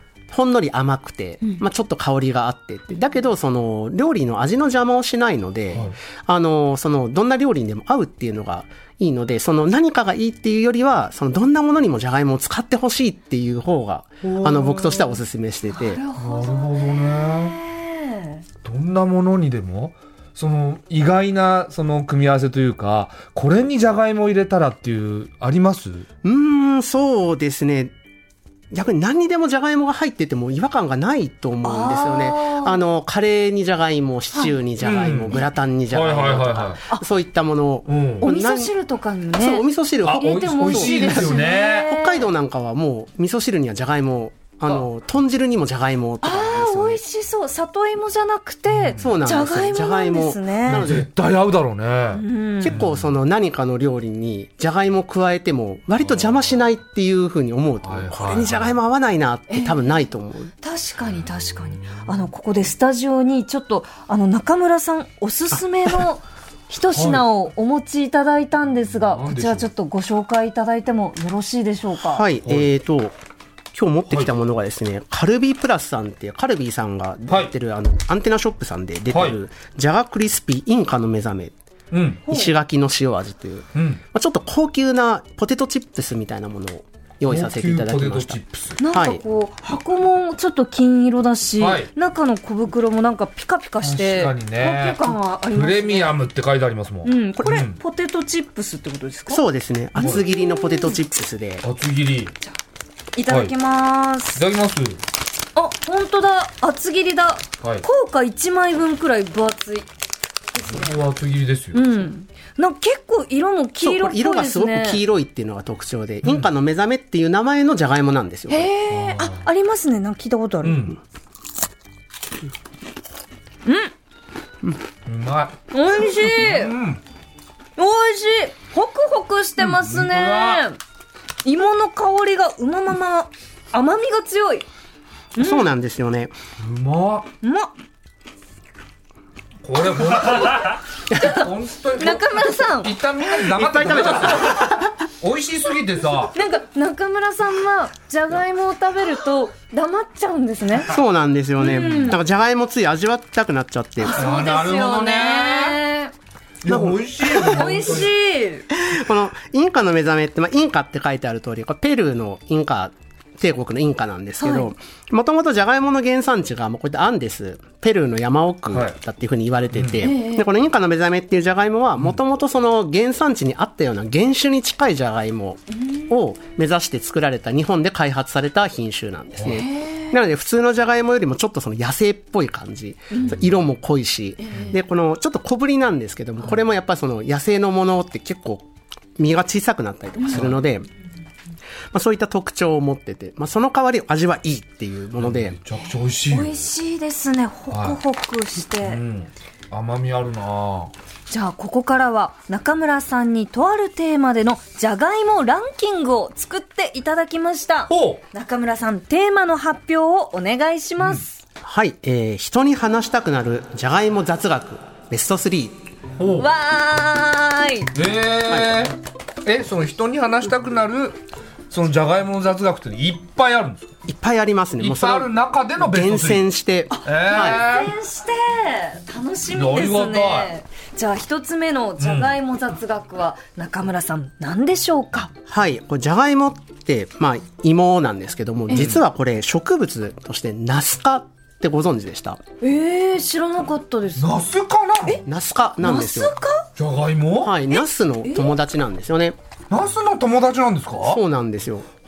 ほんのり甘くて、まあ、ちょっと香りがあってってだけどその料理の味の邪魔をしないので、あのそのどんな料理にでも合うっていうのがいいのでその何かがいいっていうよりはそのどんなものにもじゃがいもを使ってほしいっていう方があの僕としてはおすすめしててなるなほるどほどねねどんなものにでもその意外なその組み合わせというかこれにじゃがいも入れたらっていうありますうーんそうですね逆に何にでもじゃがいもが入ってても違和感がないと思うんですよね。あーあの、カレーにじゃがいも、シチューにじゃがいも、うんグラタンにじゃがいもとはいはいはいか、そういったものをうんお味噌汁とかにねそう、お味噌汁。あ入れ北てもおいしいですよね北海道なんかはもう、味噌汁にはじゃがいも、あの、豚汁にもじゃがいもとかありまあすよーね美味しそう里芋じゃなくて、そうなんですよじゃがいもなんですじゃがいもなねので絶対合うだろうねうん結構その何かの料理にじゃがいも加えても割と邪魔しないっていうふうに思うとはいはいはいこれにじゃがいも合わないなって多分ないと思う確かに確かにあのここでスタジオにちょっとあの中村さんおすすめの一品をお持ちいただいたんですが、はいこちらちょっとご紹介いただいてもよろしいでしょうかはい、えーと今日持ってきたものがですね、カルビープラスさんっていうカルビーさんが出てる、あのアンテナショップさんで出てはいるじゃがクリスピーインカの目覚めうん石垣の塩味といううんまあ、ちょっと高級なポテトチップスみたいなものを用意させていただきました高級ポテトチップスなんかこう、箱もちょっと金色だし、はい中の小袋もなんかピカピカして確かにね高級感はありプますレねミアムって書いてありますもん、うん、これ、うんポテトチップスってことですかそうですね厚切りのポテトチップスで厚切りいいただきます、ただきます本当だ厚切りだ、はい効果1枚分くらい分厚いここは厚切りですよ、うんなんか結構色も黄色っぽいですね色がすごく黄色いっていうのが特徴で、インカの目覚めっていう名前のじゃがいもなんですよ。これへえあありますねなんか聞いたことある、うん。うん。うま美味しい、い。う美ん。味しいホクホクしてますね、うん芋の香りがうままま甘みが強いそうなんですよね。うまっ。うまっこれ 本当に。本当に。中村さん一旦みんなで黙って食べちゃ った。美味しすぎてさ。なんか中村さんはじゃがいもを食べると黙っちゃうんですねそうなんですよね。なんかじゃがいもつい味わいたくなっちゃって。あなるほどね。いや美味しいよ。美味しいこのインカの目覚めって、まあ、インカって書いてある通り、これペルーのインカ、帝国のインカなんですけはど、もともとジャガイモの原産地が、もうこういったアンデス、ペルーの山奥だっていうふうに言われてて、でこのインカの目覚めっていうジャガイモは、もともとその原産地にあったような原種に近いジャガイモを目指して作られた日本で開発された品種なんですね。なので普通のジャガイモよりもちょっとその野生っぽい感じ。色も濃いし。で、このちょっと小ぶりなんですけども、これもやっぱりその野生のものって結構身が小さくなったりとかするので、まあ、そういった特徴を持ってて、まあ、その代わり味はいいっていうもので、めちゃくちゃ美味しいよ美。味しいですねホクホクして、うん。甘みあるな。じゃあここからは中村さんにとあるテーマでのじゃがいもランキングを作っていただきましたほう。中村さんテーマの発表をお願いします、はい、えー人に話したくなるじゃがいも雑学ベスト3。ほう。わーいえー、え、その人に話したくなる。そのじゃがいもの雑学っていっぱいあるんですか。いっぱいありますね。いっぱいある中でのベ厳スト3。選して、はいえー。して楽しみであすりがたねじゃあ一つ目のじゃがいも雑学は中村さん何でしょうか、はい、これじゃがいもって、まあ、芋なんですけども、実はこれ植物としてナス科ってご存知でした。えー、知らなかったですナスかなの。ナス科なんナですスよ。かじゃがいも。はい、ナスの友達なんですよね。ナスの友達なんですかそうなんですよ。